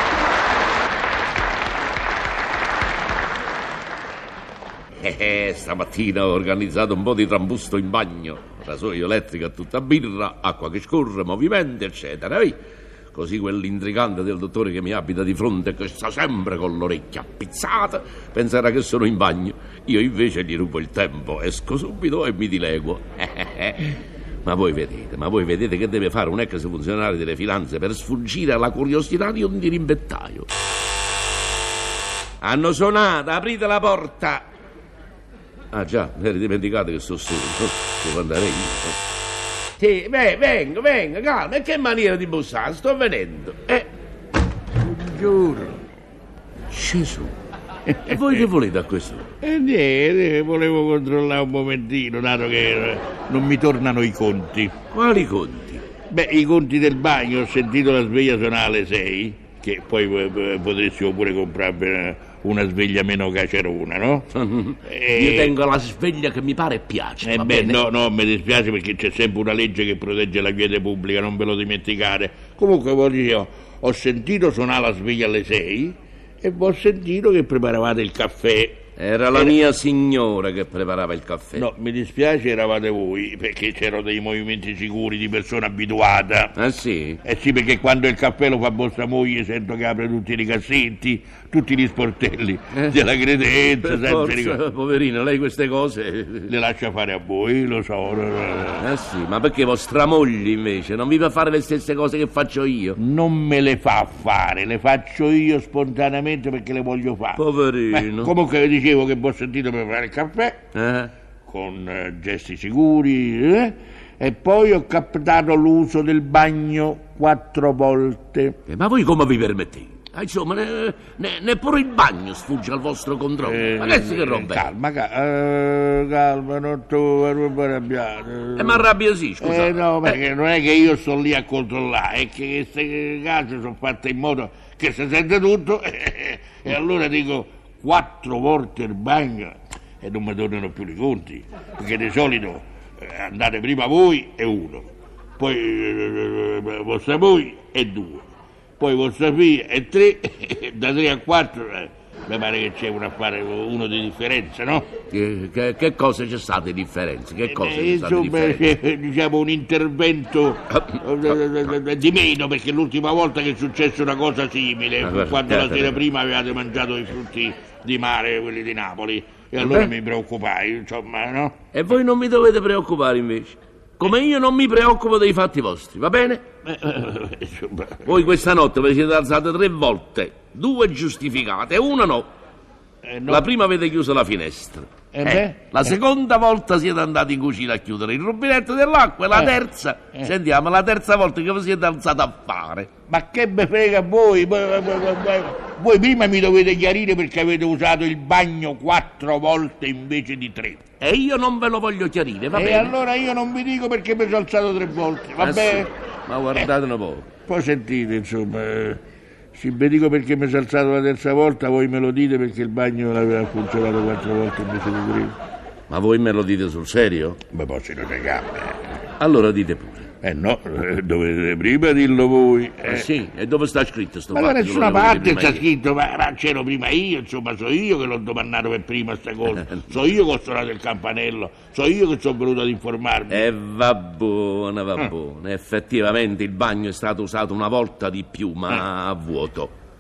Eh, eh, stamattina ho organizzato un po' di trambusto in bagno, rasoio elettrico a tutta birra, acqua che scorre, movimento, eccetera. eh. Così quell'intrigante del dottore che mi abita di fronte, che sta sempre con l'orecchia appizzata, penserà che sono in bagno. Io invece gli rubo il tempo, esco subito e mi dileguo. Eh, eh, eh. Ma voi vedete, ma voi vedete che deve fare un ex funzionario delle finanze per sfuggire alla curiosità di un dirimbettaio. Hanno suonato, aprite la porta! Ah già, mi ero dimenticato che sono solo. Devo andare io. Sì, beh, vengo, vengo, calma. E che maniera di bussare? Sto venendo. Eh, Giuro. Gesù. E voi che volete a questo? E niente, volevo controllare un momentino, dato che eh, non mi tornano i conti. Quali conti? Beh, i conti del bagno, ho sentito la sveglia suonare alle 6, che poi eh, potressimo pure comprarvi eh, una sveglia meno cacerona, no? Eh, Io tengo la sveglia che mi pare e piace. Eh va beh, bene? no, no, mi dispiace perché c'è sempre una legge che protegge la quiete pubblica, non ve lo dimenticate. Comunque, voi dicevo, ho sentito suonare la sveglia alle 6 e ho sentito che preparavate il caffè. Era la mia signora che preparava il caffè. Eh. No, mi dispiace eravate voi, perché c'erano dei movimenti sicuri di persona abituata. Ah sì? Eh sì, perché quando il caffè lo fa vostra moglie sento che apre tutti i cassetti, tutti gli sportelli Eh. della credenza, Per senza forza, ricor- poverina, lei queste cose... Le lascia fare a voi, lo so. Ah sì, ma perché vostra moglie invece non vi fa fare le stesse cose che faccio io? Non me le fa fare, le faccio io spontaneamente perché le voglio fare. Poverino. Eh, comunque vi dicevo che ho sentito preparare il caffè, Eh? con eh, gesti sicuri eh? e poi ho captato l'uso del bagno quattro volte. Eh, ma voi come vi permettete? Ah, insomma, ne- ne- neppure il bagno sfugge al vostro controllo. ma che si che roba è? Eh, Calma, calma, calma, non tu non mi arrabbiare. Eh, ma arrabbia sì, scusa. Eh, no, Eh, perché non è che io sto lì a controllare, è che queste calze sono fatte in modo che si sente tutto e allora dico quattro volte il bagno e non mi tornano più i conti, perché di solito eh, andate prima voi e uno, poi eh, vostra moglie e due, poi vostra figlia e tre, da tre a quattro eh, mi pare che c'è un affare, uno di differenza, no? Che, che- che cose c'è state di differenze? Che cose Eh, c'è state di Ah, insomma, differenze? eh, diciamo un intervento eh, di meno, perché l'ultima volta che è successa una cosa simile, Ma fu guarda, quando la guarda, sera guarda. prima avevate mangiato i frutti di mare, quelli di Napoli, Eh, e allora mi preoccupai, insomma, no? E voi non vi dovete preoccupare invece. Come io non mi preoccupo dei fatti vostri, va bene? Eh, eh, insomma, Voi questa notte vi siete alzate tre volte, due giustificate e una no. eh, no. La prima avete chiuso la finestra. Eh beh. la seconda volta siete andati in cucina a chiudere il rubinetto dell'acqua e la Eh. terza, Eh. sentiamo, la terza volta che vi siete alzati a fare. Ma che me frega a voi? Voi- voi- voi- voi- Voi prima mi dovete chiarire perché avete usato il bagno quattro volte invece di tre. E io non ve lo voglio chiarire, va e bene? allora io non vi dico perché mi sono alzato tre volte, va Eh sì, bene? Eh. Ma guardate un po'. Poi sentite, insomma, eh, se vi dico perché mi sono alzato la terza volta, voi me lo dite perché il bagno l'aveva funzionato quattro volte invece di prima. Ma voi me lo dite sul serio? Ma poi se lo negate. Allora dite pure. Eh no, eh, dovete prima dirlo voi. Eh Eh. sì, e dove sta scritto sto Ma da fatto? nessuna Lo devo dire parte cioè, prima c'è io. scritto, ma, ma c'ero prima io, insomma, so io che l'ho domandato per prima sta cosa. So io che ho suonato il campanello, so io che sono venuto ad informarmi. Eh, va buona, va Eh. buona. Effettivamente il bagno è stato usato una volta di più, Eh. ma a vuoto.